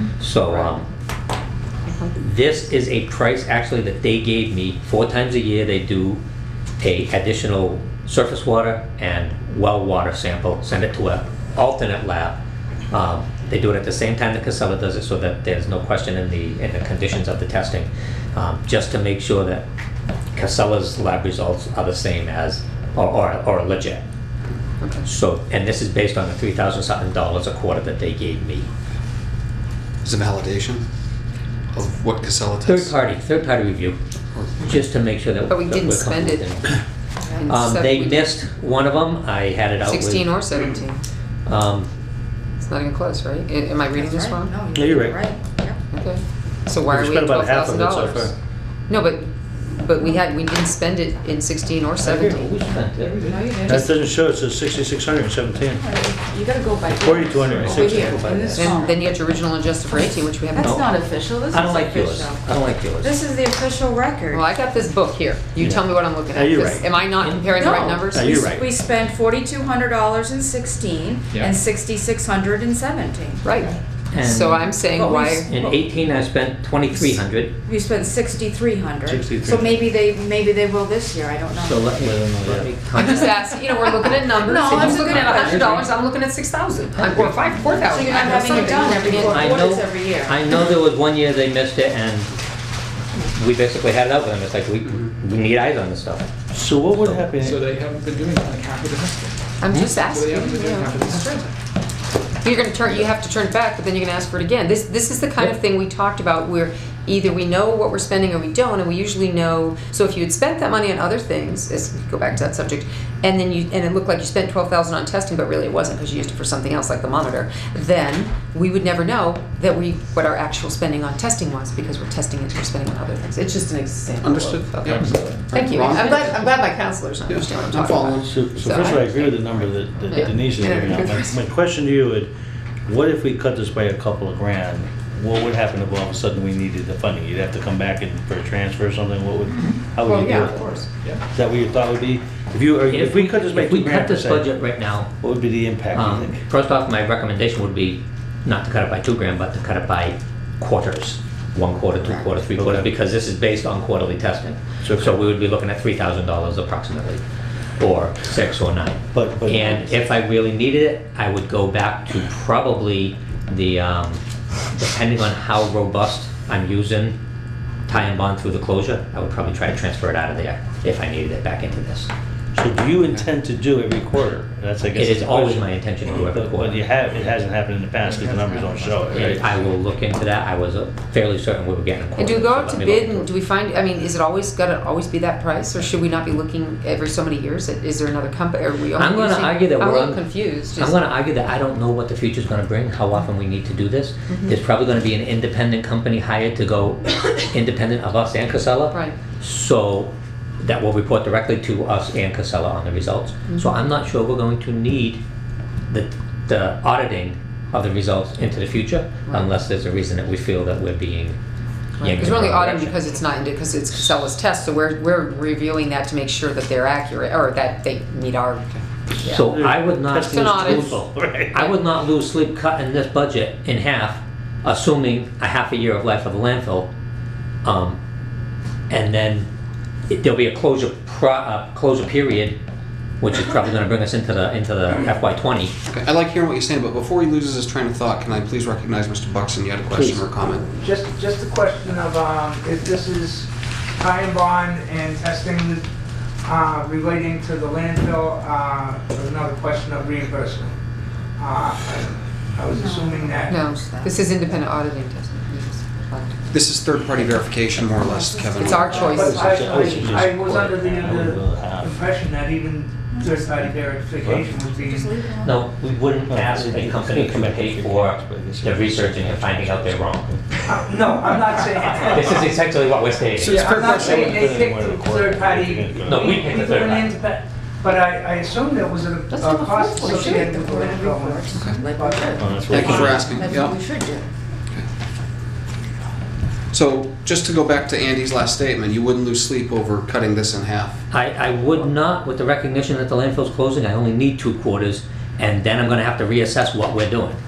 So, um, this is a price actually that they gave me, four times a year, they do a additional surface water and well water sample, send it to a alternate lab. Um, They do it at the same time that Casella does it, so that there's no question in the, in the conditions of the testing, um, just to make sure that Casella's lab results are the same as, or, or- or legit. So, and this is based on the three thousand something dollars a quarter that they gave me. Is it validation of what Casella Third does? party, third party review, just to make sure that. But we that didn't we're spend it. comfortable. And Um, so they we- missed one of them, I had it out with. Sixteen or seventeen, Um, it's not even close, right? A- Am I reading this wrong? Yeah, you're right. Yep. Okay, so why are We've we at spent about twelve half thousand of it so dollars? far. No, but, but we had, we didn't spend it in sixteen or We seventeen. spent it. No, you didn't. That doesn't show, it says sixty-six hundred and seventeen. You gotta go by. Forty two hundred and Over sixty. here, in this And column. then you had your original adjusted for eighteen, which we haven't. That's No. not official, this is official. I don't like yours, I don't like This yours. is the official record. Well, I got this book here, you tell me what I'm looking Yeah, at. you're 'cause right. Am I not comparing the right No. numbers? Yeah, you're right. We spent forty-two hundred dollars and sixteen Yeah. and sixty-six hundred and seventeen. Right, And- so I'm saying But we why, s- In eighteen, I spent twenty-three hundred, We spent sixty-three hundred. 6,300. So maybe they, maybe they will this year, I don't so know. let me, let me. I'm just asking, you know, we're looking at numbers, No, if I'm you're looking at looking at- hundred dollars, I'm looking at six thousand, or five, four So thousand. you're not having it done every four I quarters know- every year. I know there was one year they missed it and we basically had it out with them, it's like, we, we need eyes on this stuff. So what would happen? So they haven't been doing like half of the district. I'm just So they asking, haven't been you doing half of know. the district. You're gonna turn, you have to turn it back, but then you're gonna ask for it again. This, this is the kind of thing we talked about where either we know what we're spending or we don't, and we usually know, so if you had spent that money on other things, as, go back to that subject, and then you, and it looked like you spent twelve thousand on testing, but really it wasn't, because you used it for something else like the monitor, then we would never know that we, what our actual spending on testing was, because we're testing it, we're spending on other things. It's just an example. of- Understood. of- Yeah. Thank you. Ron? I'm glad, I'm glad my counselors understand what I'm I'm talking about. following. So, so first of all, I agree with the number that that Yeah. Denise is giving out. My- My question to you is, what if we cut this by a couple of grand? What would happen if all of a sudden we needed the funding? You'd have to come back and for a transfer or something, what would, how Mm-hmm. would Well, you yeah, do of it? course. Yeah. Is that what your thought would be? If you, or if we cut this by If we two grand cut per this se, budget right now, what would be the impact, you Um, think? First off, my recommendation would be not to cut it by two grand, but to cut it by quarters. One quarter, two quarter, three quarters, Okay. because this is based on quarterly testing. Sure. So we would be looking at three thousand dollars approximately, or six or nine. But- but- And if I really needed it, I would go back to probably the, um, depending on how robust I'm using tie and bond through the closure, I would probably try to transfer it out of there if I needed it back into this. So do you intend to do every quarter? That's, I It guess. is the always question. my intention to do every But- quarter. But you have, it hasn't happened in the past because the numbers don't show it, And right? I will look into that, I was uh, fairly certain we were getting a quote. And do we go so out let to me look bid into and do it. we find, I mean, is it always gotta always be that price or should we not be looking every so many years? Is there another company, are we only I'm gonna using- argue that I'm a we're little on- confused. I'm Is- gonna argue that I don't know what the future's gonna bring, how often we need to do this. Mm-hmm. There's probably gonna be an independent company hired to go independent of us and Casella. Right, So, that will report directly to us and Casella on the results. Mm-hmm. So I'm not sure we're going to need the, the auditing of the results into the future Right. unless there's a reason that we feel that we're being yanked because in we're only the wrong auditing direction. because it's not, because it's Casella's test, so we're, we're reviewing that to make sure that they're accurate or that they meet our. yeah. So I would not. Testing is Not if- brutal, right? I would not lose sleep cutting this budget in half, assuming a half a year of life of the landfill. Um, and then it- there'll be a closure pro, uh, closure period, which is probably gonna bring us into the, into the FY twenty. Okay, I like hearing what you're saying, but before he loses his train of thought, can I please recognize Mr. Buxton? You had a question Please. or comment? Just, just a question of, um, if this is time bond and testing, uh, relating to the landfill, uh, another question of reimbursement. Uh, I I was assuming that. No, this is independent auditing test. This is third-party verification, more or less, Kevin. It's our choice. But I, I was just- I, I was under the, Uh, the impression that even third-party verification was being Just leave it alone. No, we wouldn't ask It's a gonna company come to back pay to for your- the researching and finding out they're wrong. Uh, No, I'm not saying. This is essentially what we're stating. So it's Yeah, I'm not saying perfect. they picked the third party. No, we picked the third party. But I, I assume there was a a Let's have a cost full report. associated with the landfill. Like we should. Oh, that's what Thank you for we- asking. That's what Yeah. we should do. So just to go back to Andy's last statement, you wouldn't lose sleep over cutting this in half. I, I would not, with the recognition that the landfill's closing, I only need two quarters, and then I'm gonna have to reassess what we're doing.